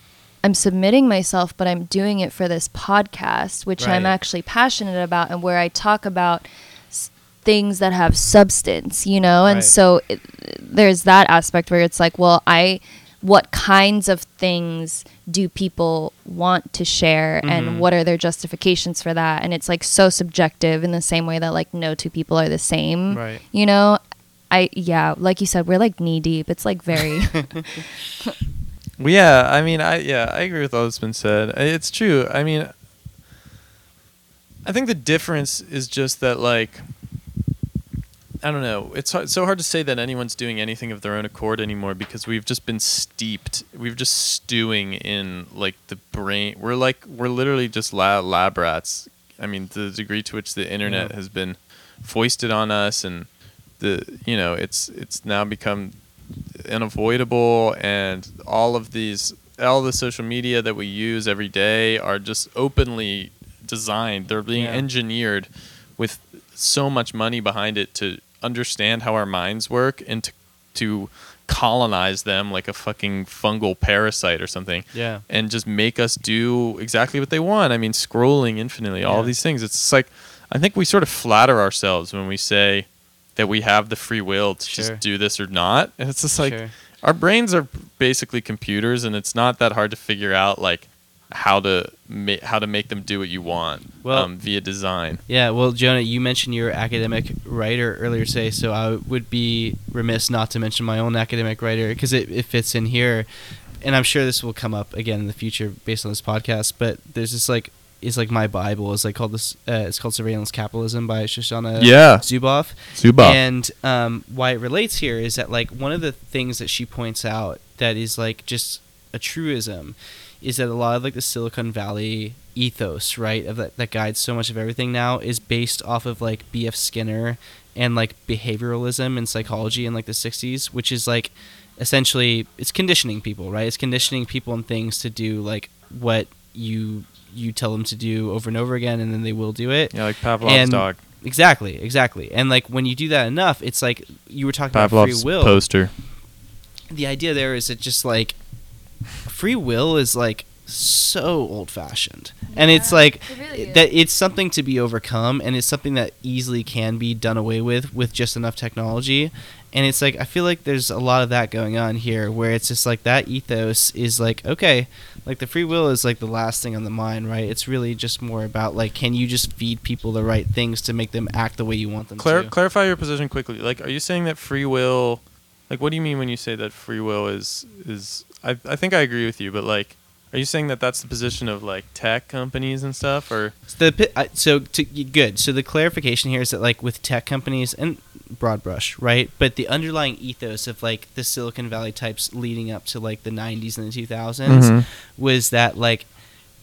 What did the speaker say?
I'm submitting myself, but I'm doing it for this podcast, which I'm actually passionate about, and where I talk about things that have substance, you know. And Right. so it, there's that aspect where it's like, well, I what kinds of things do people want to share Mhm. and what are their justifications for that and it's like so subjective in the same way that like no two people are the same right you know i yeah like you said we're like knee deep it's like very Well, yeah, I mean, I yeah, I agree with all that's been said. It's true. I mean, I think the difference is just that like I don't know. It's hard, so hard to say that anyone's doing anything of their own accord anymore because we've just been steeped. We've just stewing in like the brain. We're like we're literally just lab, lab rats. I mean, the degree to which the internet Yeah. has been foisted on us, and the you know it's it's now become unavoidable, and all of these all the social media that we use every day are just openly designed. They're being Yeah. engineered with so much money behind it to understand how our minds work and to to colonize them like a fucking fungal parasite or something Yeah. and just make us do exactly what they want. I mean, scrolling infinitely, all Yeah. these things. It's like I think we sort of flatter ourselves when we say that we have the free will to Sure. just do this or not. And it's just like Sure. our brains are basically computers, and it's not that hard to figure out like how to ma- how to make them do what you want Well- um, via design. Yeah, well, Jonah, you mentioned you're academic writer earlier today, so I would be remiss not to mention my own academic writer because it, it fits in here, and I'm sure this will come up again in the future based on this podcast. But there's this like is like my Bible is like called this. Uh, it's called Surveillance Capitalism by Shoshana Yeah. Zuboff. Zuba. And um, why it relates here is that like one of the things that she points out that is like just a truism is that a lot of like the Silicon Valley ethos, right, of that, that guides so much of everything now is based off of like B.F. Skinner and like behavioralism and psychology in like the 60s, which is like essentially it's conditioning people, right? It's conditioning people and things to do like what you you tell them to do over and over again and then they will do it. yeah, like Pavlov's and- dog. Exactly, exactly. And like when you do that enough, it's like you were talking about free Pavlov's will. poster. The idea there is that just like free will is like so old fashioned. And it's like it really that it's something to be overcome and it's something that easily can be done away with with just enough technology. And it's like I feel like there's a lot of that going on here where it's just like that ethos is like okay, like the free will is like the last thing on the mind, right? It's really just more about like can you just feed people the right things to make them act the way you want them Clar- to. clarify your position quickly. Like, are you saying that free will? Like, what do you mean when you say that free will is is? I I think I agree with you, but like, are you saying that that's the position of like tech companies and stuff, or So the uh, so to, good. So the clarification here is that like with tech companies and broad brush, right? But the underlying ethos of like the Silicon Valley types leading up to like the 90s and the 2000s Mhm. was that like